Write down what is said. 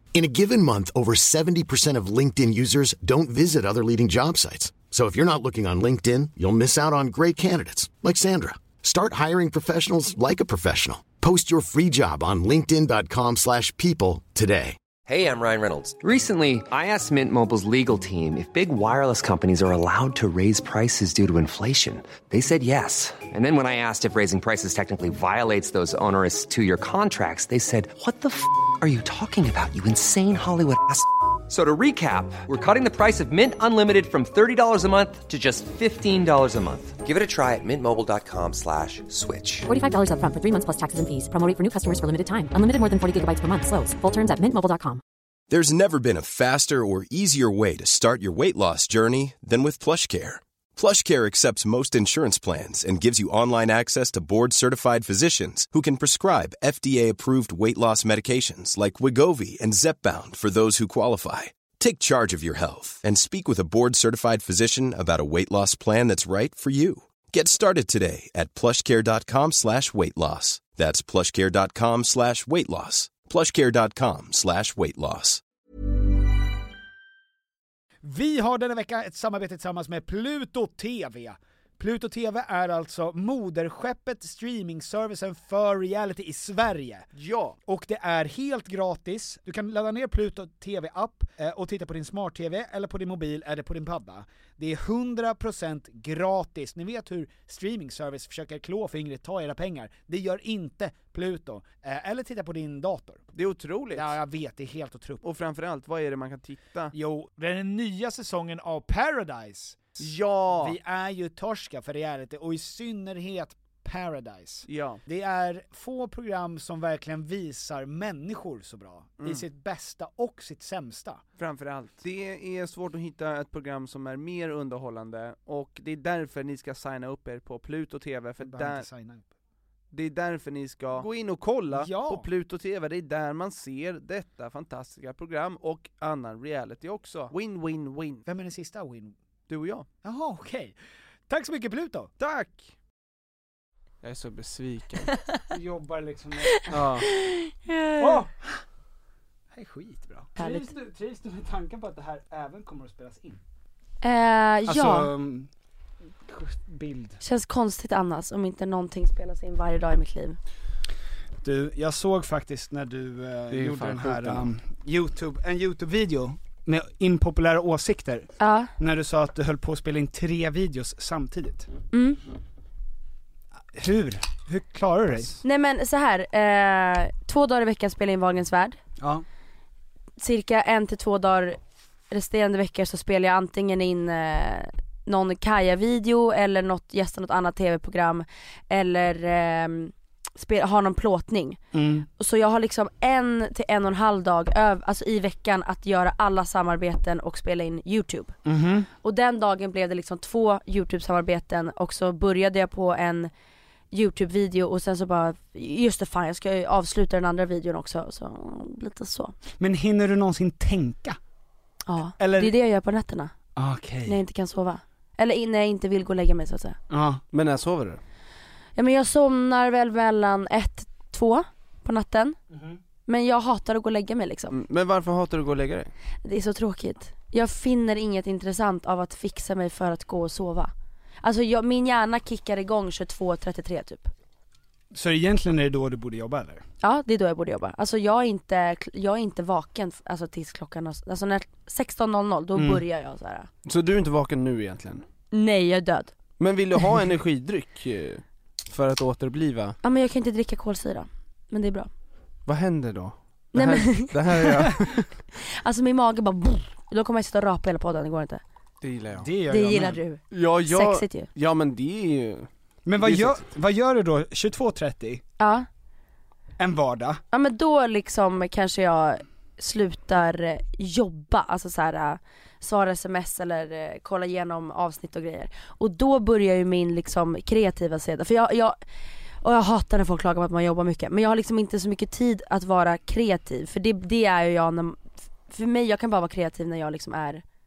In a given month, over 70% of LinkedIn users don't visit other leading job sites. So if you're not looking on LinkedIn, you'll miss out on great candidates like Sandra. Start hiring professionals like a professional. Post your free job on linkedin.com/people slash people today. Hey, I'm Ryan Reynolds. Recently, I asked Mint Mobile's legal team if big wireless companies are allowed to raise prices due to inflation. They said yes. And then when I asked if raising prices technically violates those onerous two year contracts, they said, What the f are you talking about, you insane Hollywood ass? f- So to recap, we're cutting the price of Mint Unlimited from $30 a month to just $15 a month. Give it a try at mintmobile.com slash switch. $45 up front for three months plus taxes and fees. Promote for new customers for limited time. Unlimited more than 40 gigabytes per month. Slows. Full terms at mintmobile.com. There's never been a faster or easier way to start your weight loss journey than with PlushCare. PlushCare accepts most insurance plans and gives you online access to board-certified physicians who can prescribe FDA-approved weight loss medications like Wigovi and Zepbound for those who qualify. Take charge of your health and speak with a board-certified physician about a weight loss plan that's right for you. Get started today at plushcare.com slash weight loss. That's plushcare.com slash weight loss. plushcare.com slash weight loss. Vi har denna vecka ett samarbete tillsammans med Pluto TV. Pluto TV är alltså moderskeppet, streamingservicen för reality i Sverige. Ja! Och det är helt gratis. Du kan ladda ner Pluto TV-app eh, och titta på din smart-TV, eller på din mobil, eller på din padda. Det är 100% gratis. Ni vet hur streamingservice försöker klå fingret, ta era pengar. Det gör inte Pluto. Eh, Eller titta på din dator. Det är otroligt. Ja, jag vet, det är helt otroligt. Och framförallt, vad är det man kan titta? Jo, den nya säsongen av Paradise. Ja! Vi är ju torska för reality, och i synnerhet Paradise. Ja. Det är få program som verkligen visar människor så bra, Mm. i sitt bästa och sitt sämsta. Framförallt. Det är svårt att hitta ett program som är mer underhållande, och det är därför ni ska signa upp er på Pluto TV, för Du behöver där, inte signa upp. det är därför ni ska gå in och kolla Ja. på Pluto TV, det är där man ser detta fantastiska program, och annan reality också. Win, win, win. Vem är den sista win? Du och jag. Jaha, okej. Tack så mycket Pluto! Tack! Jag är så besviken. Du jobbar liksom med... ja. Åh! Det här är skitbra. Härligt. Trivs du, trivs du med tanken på att det här även kommer att spelas in? Eh, Alltså, Alltså- ja, um, bild. känns konstigt annars om inte någonting spelas in varje dag i mitt liv. Du, jag såg faktiskt när du eh, ju gjorde fan den här sjukt, ehm, YouTube, en YouTube-video med impopulära åsikter, Ja, när du sa att du höll på att spela in tre videos samtidigt. mm. Hur? Hur klarar du dig? Alltså. Nej men så här, eh, två dagar i veckan spelar jag in Wahlgrens värld. Ja. Cirka en till två dagar resterande veckor så spelar jag antingen in eh, någon Kaja-video eller något, gästar något annat tv-program eller ehm, spel, har någon plåtning. Mm. Så jag har liksom en till en och en halv dag öv- alltså i veckan att göra alla samarbeten och spela in youtube. Mhm. Och den dagen blev det liksom två youtube-samarbeten och så började jag på en youtube-video och sen så bara, just det fan jag ska ju avsluta den andra videon också. Så mm, lite så. Men hinner du någonsin tänka? Ja, Eller- det är det jag gör på nätterna Okej. när jag inte kan sova. Eller in- när jag inte vill gå och lägga mig så att säga. Ja. Men när sover du? Ja men jag somnar väl mellan ett, två på natten. Men jag hatar att gå och lägga mig liksom. Men varför hatar du att gå och lägga dig? Det är så tråkigt. Jag finner inget intressant av att fixa mig för att gå och sova. Alltså jag, min hjärna kickar igång 22.33 typ. Så egentligen är det då du borde jobba eller? Ja, det är då jag borde jobba. Alltså jag är inte, jag är inte vaken f- alltså, tills klockan, har- alltså när 16.00 då Mm. börjar jag så här. Så du är inte vaken nu egentligen? Nej jag är död. Men vill du ha energidryck eh, för att återbliva? Ja men jag kan inte dricka kolsyra. Men det är bra. Vad händer då? Det Nej här, men det här är jag. alltså min mage bara då kommer jag sitta och rapa hela podden, det går inte. Det gillar jag. Det gör det jag gillar med. du. Ja, jag, Sexigt ju. ja men det är ju... Men vad Det är gör, sexigt. vad gör du då 22.30 Ja. en vardag? ja men då liksom kanske jag slutar eh, jobba, alltså så här eh, svara sms eller eh, kolla igenom avsnitt och grejer. Och då börjar ju min liksom kreativa sida, för jag, jag Och jag hatar när folk klagar på att man jobbar mycket. Men jag har liksom inte så mycket tid att vara kreativ. För det, det är ju jag när, för mig, jag kan bara vara kreativ när jag liksom är